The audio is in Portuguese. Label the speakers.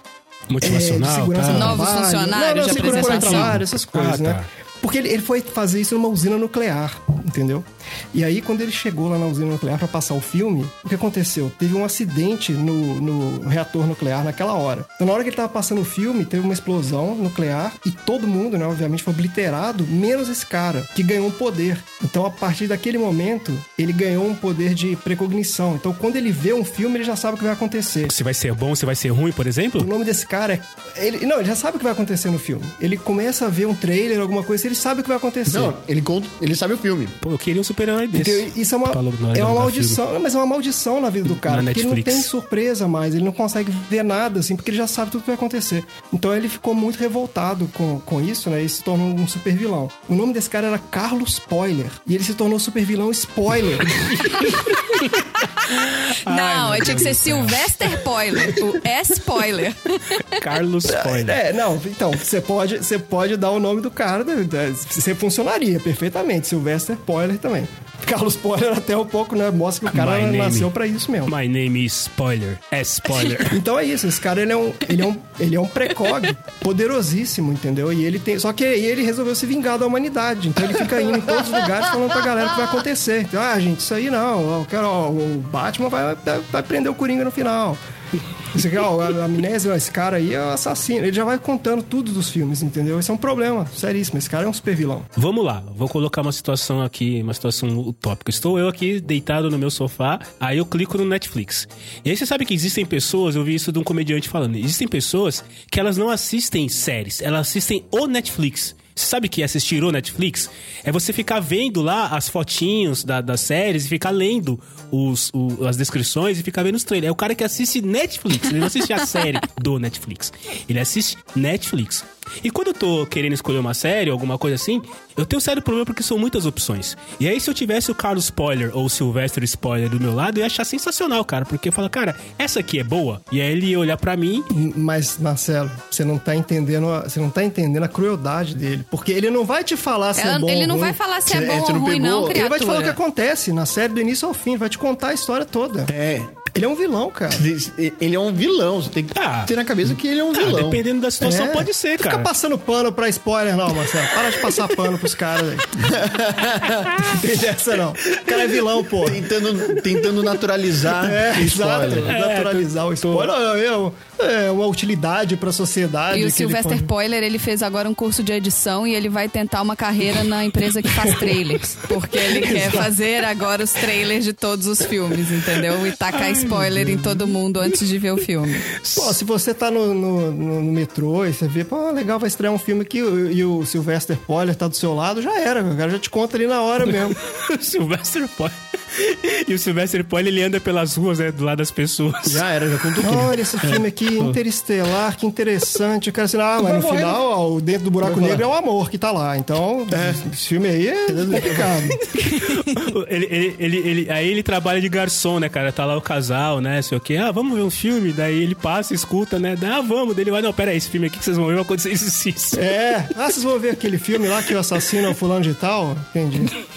Speaker 1: Motivacional.
Speaker 2: é, de segurança
Speaker 1: tá?
Speaker 2: do
Speaker 3: Novos
Speaker 2: trabalho.
Speaker 3: funcionários
Speaker 2: não, não,
Speaker 3: de
Speaker 2: segurança do
Speaker 3: apresentação.
Speaker 2: trabalho, essas coisas,
Speaker 1: Ah,
Speaker 2: né?
Speaker 1: tá.
Speaker 2: Porque ele, ele foi fazer isso numa usina nuclear, entendeu? E aí, quando ele chegou lá na usina nuclear pra passar o filme, o que aconteceu? Teve um acidente no, no reator nuclear naquela hora. Então, na hora que ele tava passando o filme, teve uma explosão nuclear e todo mundo, né, obviamente, foi obliterado, menos esse cara, que ganhou um poder. Então, a partir daquele momento, ele ganhou um poder de precognição. Então, quando ele vê um filme, ele já sabe o que vai acontecer.
Speaker 1: Se vai ser bom, se vai ser ruim, por
Speaker 2: O
Speaker 1: exemplo?
Speaker 2: nome desse cara é. Ele, não, ele já sabe o que vai acontecer no filme. Ele começa a ver um trailer, alguma coisa, ele sabe o que vai acontecer.
Speaker 4: Não, ele, conta, ele sabe o filme.
Speaker 1: Pô, eu queria um super-herói
Speaker 2: Então,
Speaker 1: desse.
Speaker 2: isso é uma,
Speaker 1: Falou tá na hora
Speaker 2: é
Speaker 1: da-
Speaker 2: uma
Speaker 1: da
Speaker 2: maldição. Não, mas é uma maldição na vida do cara.
Speaker 1: Na
Speaker 2: Porque ele não
Speaker 1: Netflix.
Speaker 2: tem surpresa mais, ele não consegue ver nada, assim, porque ele já sabe tudo o que vai acontecer. Então ele ficou muito revoltado com, com isso, né? E se tornou um super vilão. O nome desse cara era Carlos Spoiler. E ele se tornou super vilão spoiler.
Speaker 3: Não, tinha que ser Sylvester Spoiler. O S-Spoiler.
Speaker 1: Carlos Spoiler.
Speaker 2: É, não, então, você pode, você pode dar o nome do cara, né? você funcionaria perfeitamente. Sylvester Spoiler também. Carlos Spoiler até um pouco, né? Mostra que o cara
Speaker 1: Ah, My name.
Speaker 2: nasceu pra isso mesmo.
Speaker 1: My name is Spoiler. É Spoiler.
Speaker 2: Então é isso, esse cara ele é um, ele é um, ele é um precog poderosíssimo, entendeu? E ele tem, só que aí ele resolveu se vingar da humanidade. Então ele fica indo em todos os lugares falando pra galera o que vai acontecer. Então, ah, gente, isso aí não, ó, eu quero, ó, o Batman vai, vai, vai prender o Coringa no final. Isso aqui, ó, a amnésia, ó, esse cara aí é o assassino. Ele já vai contando tudo dos filmes, entendeu? Isso é um problema, seríssimo. Esse cara é um super vilão.
Speaker 1: Vamos lá, vou colocar uma situação aqui, uma situação utópica. Estou eu aqui deitado no meu sofá, aí eu clico no Netflix. E aí você sabe que existem pessoas, eu vi isso de um comediante falando, existem pessoas que elas não assistem séries, elas assistem o Netflix. Você sabe que é assistir o Netflix? É você ficar vendo lá as fotinhos da- das séries e ficar lendo os- o- as descrições e ficar vendo os trailers. É o cara que assiste Netflix, ele não assiste a série do Netflix. Ele assiste Netflix. E quando eu tô querendo escolher uma série ou alguma coisa assim, eu tenho um sério problema porque são muitas opções. E aí, se eu tivesse o Carlos Spoiler ou o Silvestre Spoiler do meu lado, eu ia achar sensacional, cara. Porque eu falo, cara, essa aqui é boa. E aí ele ia olhar pra mim.
Speaker 2: Mas, Marcelo, você não tá entendendo a, você não tá entendendo a crueldade dele. Porque ele não vai te falar se é
Speaker 3: Ela-
Speaker 2: bom
Speaker 3: ele
Speaker 2: ou
Speaker 3: não
Speaker 2: ruim.
Speaker 3: vai falar se é
Speaker 4: Você-
Speaker 3: bom
Speaker 4: você
Speaker 3: ou
Speaker 4: não
Speaker 3: ruim, não,
Speaker 4: pegou?
Speaker 3: criatura.
Speaker 2: Ele vai te falar o que acontece na série do início ao fim, vai te contar a história toda.
Speaker 4: É.
Speaker 2: Ele é um vilão, cara.
Speaker 4: Ele é um vilão, você tem que
Speaker 1: Ah.
Speaker 4: ter na cabeça que ele é um
Speaker 1: Ah,
Speaker 4: vilão.
Speaker 1: dependendo da situação,
Speaker 2: É.
Speaker 1: pode ser,
Speaker 2: Não
Speaker 1: cara.
Speaker 2: Fica passando pano pra spoiler, não, Marcelo. Para de passar pano pros caras aí. Não tem dessa, não. O cara é vilão, pô.
Speaker 4: Tentando, tentando naturalizar
Speaker 2: É,
Speaker 4: o
Speaker 2: exato.
Speaker 4: spoiler.
Speaker 2: Naturalizar o spoiler é, um- é uma utilidade pra sociedade.
Speaker 3: E
Speaker 2: que
Speaker 3: o
Speaker 2: ele
Speaker 3: Sylvester
Speaker 2: põe.
Speaker 3: Poiler, ele fez agora um curso de edição e ele vai tentar uma carreira na empresa que faz trailers. Porque ele quer fazer agora os trailers de todos os filmes, entendeu? E tacar spoiler em todo mundo antes de ver o filme.
Speaker 2: Pô, se você tá no, no- no- no metrô e você vê, pô, legal, vai estrear um filme aqui e, e o Sylvester Poller tá do seu lado, já era, meu. O cara já te conta ali na hora mesmo.
Speaker 1: O Sylvester Poyle. E o Sylvester Poyle, ele anda pelas ruas, né? Do lado das pessoas.
Speaker 4: Já era, já contou tudo.
Speaker 2: Olha esse filme aqui, Interestelar, que interessante. O cara assim, ah, mas no final, ó, o dentro do buraco
Speaker 4: Vai
Speaker 2: negro é o amor que tá lá. Então, esse filme aí é complicado.
Speaker 1: Ele, ele, ele, ele- aí ele trabalha de garçom, né, cara? Tá lá o casal, né? Sei o quê. Ah, vamos ver um filme. Daí ele passa, escuta, né? Ah, vamos. Daí ele vai, não, pera aí, esse filme aqui que vocês vão ver vai acontecer isso, isso, isso.
Speaker 2: É. Ah, vocês vão ver aquele filme lá que o assassino é o fulano de tal? Entendi.